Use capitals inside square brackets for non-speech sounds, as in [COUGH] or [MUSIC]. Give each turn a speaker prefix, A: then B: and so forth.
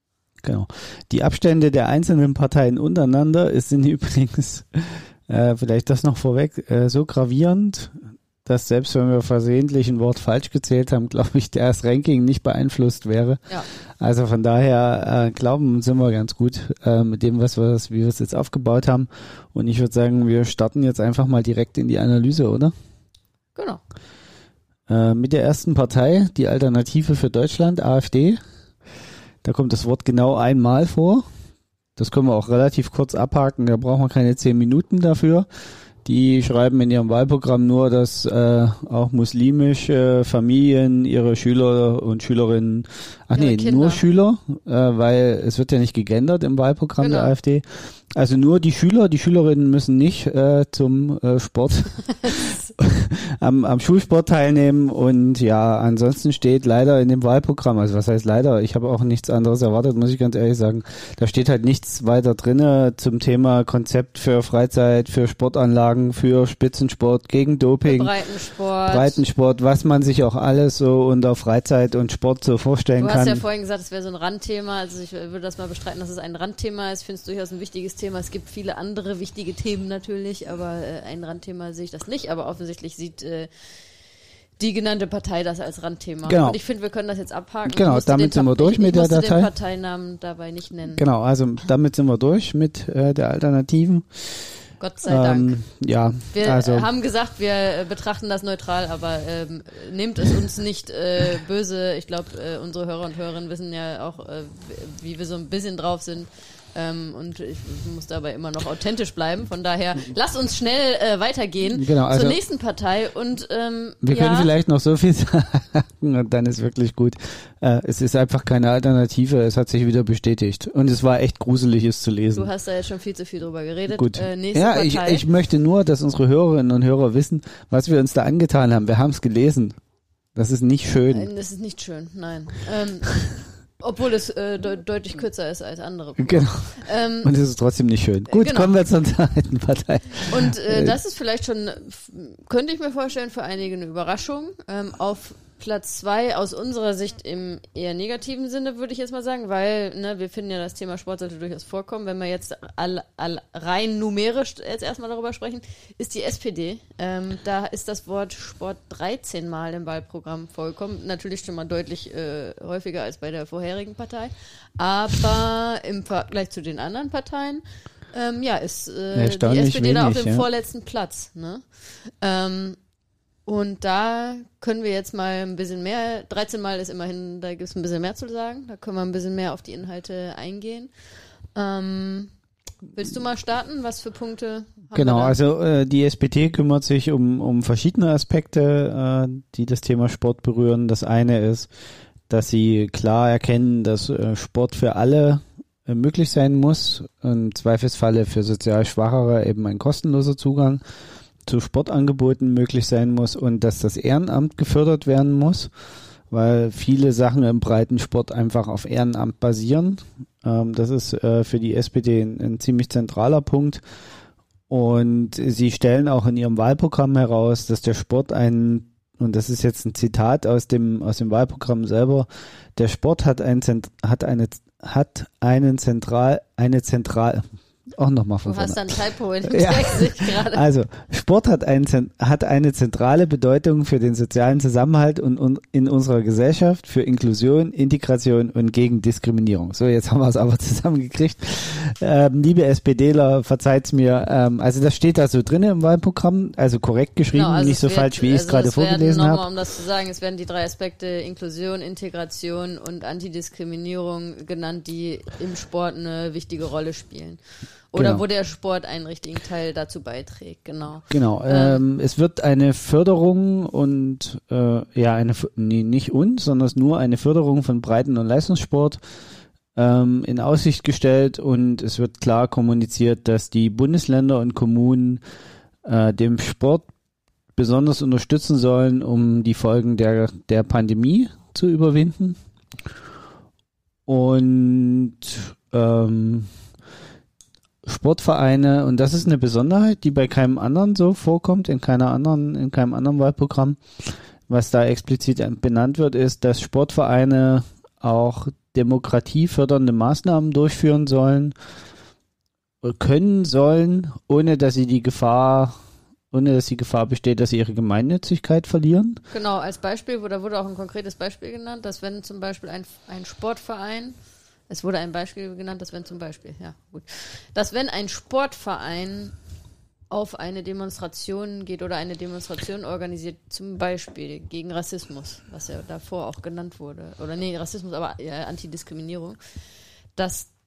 A: Genau. Die Abstände der einzelnen Parteien untereinander sind [LAUGHS] übrigens, äh, vielleicht das noch vorweg, äh, so gravierend, dass selbst wenn wir versehentlich ein Wort falsch gezählt haben, [LAUGHS] glaube ich, das Ranking nicht beeinflusst wäre.
B: Ja.
A: Also von daher äh, glauben sind wir ganz gut äh, mit dem, was wir, wie wir es jetzt aufgebaut haben. Und ich würde sagen, wir starten jetzt einfach mal direkt in die Analyse, oder?
B: Genau.
A: Äh, mit der ersten Partei, die Alternative für Deutschland, AfD. Da kommt das Wort genau einmal vor. Das können wir auch relativ kurz abhaken, da brauchen wir keine zehn Minuten dafür. Die schreiben in ihrem Wahlprogramm nur, dass äh, auch muslimische Familien ihre Schüler und Schülerinnen, ach
B: Ihre
A: nee,
B: Kinder.
A: nur Schüler, äh, weil es wird ja nicht gegendert im Wahlprogramm der
B: Genau.
A: AfD. Also nur die Schüler, die Schülerinnen müssen nicht äh, zum äh, Sport [LAUGHS] [LAUGHS] am, am Schulsport teilnehmen und ja, ansonsten steht leider in dem Wahlprogramm, also was heißt leider, ich habe auch nichts anderes erwartet, muss ich ganz ehrlich sagen, da steht halt nichts weiter drinne zum Thema Konzept für Freizeit, für Sportanlagen, für Spitzensport, gegen Doping,
B: Breitensport.
A: Breitensport, was man sich auch alles so unter Freizeit und Sport so vorstellen
B: Du
A: kann.
B: hast ja vorhin gesagt, es wäre so ein Randthema. Also ich würde das mal bestreiten, dass es ein Randthema ist. Ich finde es durchaus ein wichtiges Thema. Es gibt viele andere wichtige Themen natürlich, aber äh, ein Randthema sehe ich das nicht. Aber offensichtlich sieht äh, die genannte Partei das als Randthema.
A: Genau.
B: Und ich finde, wir können das jetzt abhaken.
A: Genau, damit sind wir durch
B: ich,
A: mit der Datei.
B: den Parteinamen dabei nicht nennen.
A: Genau, also damit sind wir durch mit äh, der Alternativen.
B: Gott sei Dank.
A: Ähm, ja,
B: Wir
A: also
B: haben gesagt, wir äh, betrachten das neutral, aber ähm, nehmt es uns nicht äh, böse. Ich glaube, äh, unsere Hörer und Hörerinnen wissen ja auch, äh, wie wir so ein bisschen drauf sind. Ähm, und ich muss dabei immer noch authentisch bleiben. Von daher, lasst uns schnell äh, weitergehen
A: Genau, also-
B: zur nächsten Partei. Und ähm,
A: Wir
B: ja,
A: können vielleicht noch so viel [LAUGHS] sagen und dann ist wirklich gut. Äh, es ist einfach keine Alternative, es hat sich wieder bestätigt. Und es war echt gruselig, es zu lesen.
B: du hast da jetzt schon viel zu viel drüber geredet.
A: Gut.
B: Äh,
A: ja, ich, ich möchte nur, dass unsere Hörerinnen und Hörer wissen, was wir uns da angetan haben. Wir haben es gelesen. Das ist nicht schön.
B: Nein, das ist nicht schön, nein. Ähm, obwohl es äh, de deutlich kürzer ist als andere.
A: Genau.
B: Ähm,
A: Und es ist trotzdem nicht schön. Gut,
B: Genau.
A: kommen wir zur zweiten Partei.
B: Und äh, das ist vielleicht schon, könnte ich mir vorstellen, für einige eine Überraschung. Ähm, auf Platz zwei aus unserer Sicht im eher negativen Sinne, würde ich jetzt mal sagen, weil ne, wir finden ja, das Thema Sport sollte durchaus vorkommen. Wenn wir jetzt all, all, rein numerisch jetzt erstmal darüber sprechen, ist die SPD. Ähm, da ist das Wort Sport 13 Mal im Wahlprogramm vorgekommen. Natürlich schon mal deutlich äh, häufiger als bei der vorherigen Partei. Aber im Vergleich zu den anderen Parteien ähm, ja, ist äh, die SPD da auf
A: wenig,
B: dem
A: ja.
B: vorletzten Platz. Ne? Ähm, und da können wir jetzt mal ein bisschen mehr, 13 Mal ist immerhin, da gibt es ein bisschen mehr zu sagen, da können wir ein bisschen mehr auf die Inhalte eingehen. Ähm, willst du mal starten? Was für Punkte haben
A: Genau, also äh, die SPD kümmert sich um, um verschiedene Aspekte, äh, die das Thema Sport berühren. Das eine ist, dass sie klar erkennen, dass äh, Sport für alle äh, möglich sein muss. Im Zweifelsfalle für sozial Schwachere eben ein kostenloser Zugang zu Sportangeboten möglich sein muss und dass das Ehrenamt gefördert werden muss, weil viele Sachen im Breitensport einfach auf Ehrenamt basieren. Ähm, das ist äh, für die SPD ein, ein ziemlich zentraler Punkt. Und sie stellen auch in ihrem Wahlprogramm heraus, dass der Sport ein, und das ist jetzt ein Zitat aus dem, aus dem Wahlprogramm selber, der Sport hat ein, hat eine, hat einen zentral, eine zentral, auch nochmal von
B: Du hast dann Typo dem [LAUGHS]
A: Ja.
B: Gerade.
A: Also, Sport hat, einen, zent- hat eine zentrale Bedeutung für den sozialen Zusammenhalt und, und in unserer Gesellschaft, für Inklusion, Integration und gegen Diskriminierung. So, jetzt haben wir es aber [LAUGHS] zusammengekriegt. Ähm, liebe SPDler, verzeiht's mir. Ähm, also, das steht da so drin im Wahlprogramm, also korrekt geschrieben,
B: Genau, also
A: nicht so
B: wird-
A: falsch, wie ich es
B: also
A: gerade
B: es werden
A: vorgelesen
B: nochmal,
A: habe.
B: Um das zu sagen, es werden die drei Aspekte Inklusion, Integration und Antidiskriminierung genannt, die im Sport eine wichtige Rolle spielen. Oder
A: Genau.
B: wo der Sport einen richtigen Teil dazu beiträgt, genau.
A: Genau, ähm, es wird eine Förderung und äh, ja, eine nee, nicht uns, sondern nur eine Förderung von Breiten- und Leistungssport ähm, in Aussicht gestellt und es wird klar kommuniziert, dass die Bundesländer und Kommunen äh, dem Sport besonders unterstützen sollen, um die Folgen der, der Pandemie zu überwinden. Und ähm, Sportvereine, und das ist eine Besonderheit, die bei keinem anderen so vorkommt, in keiner anderen, in keinem anderen Wahlprogramm. Was da explizit benannt wird, ist, dass Sportvereine auch demokratiefördernde Maßnahmen durchführen sollen, können sollen, ohne dass sie die Gefahr, ohne dass die Gefahr besteht, dass sie ihre Gemeinnützigkeit verlieren.
B: Genau, als Beispiel, da wurde auch ein konkretes Beispiel genannt, dass wenn zum Beispiel ein, ein Sportverein, es wurde ein Beispiel genannt, dass wenn zum Beispiel, ja gut, dass wenn ein Sportverein auf eine Demonstration geht oder eine Demonstration organisiert, zum Beispiel gegen Rassismus, was ja davor auch genannt wurde, oder nee, Rassismus, aber ja, Antidiskriminierung, dass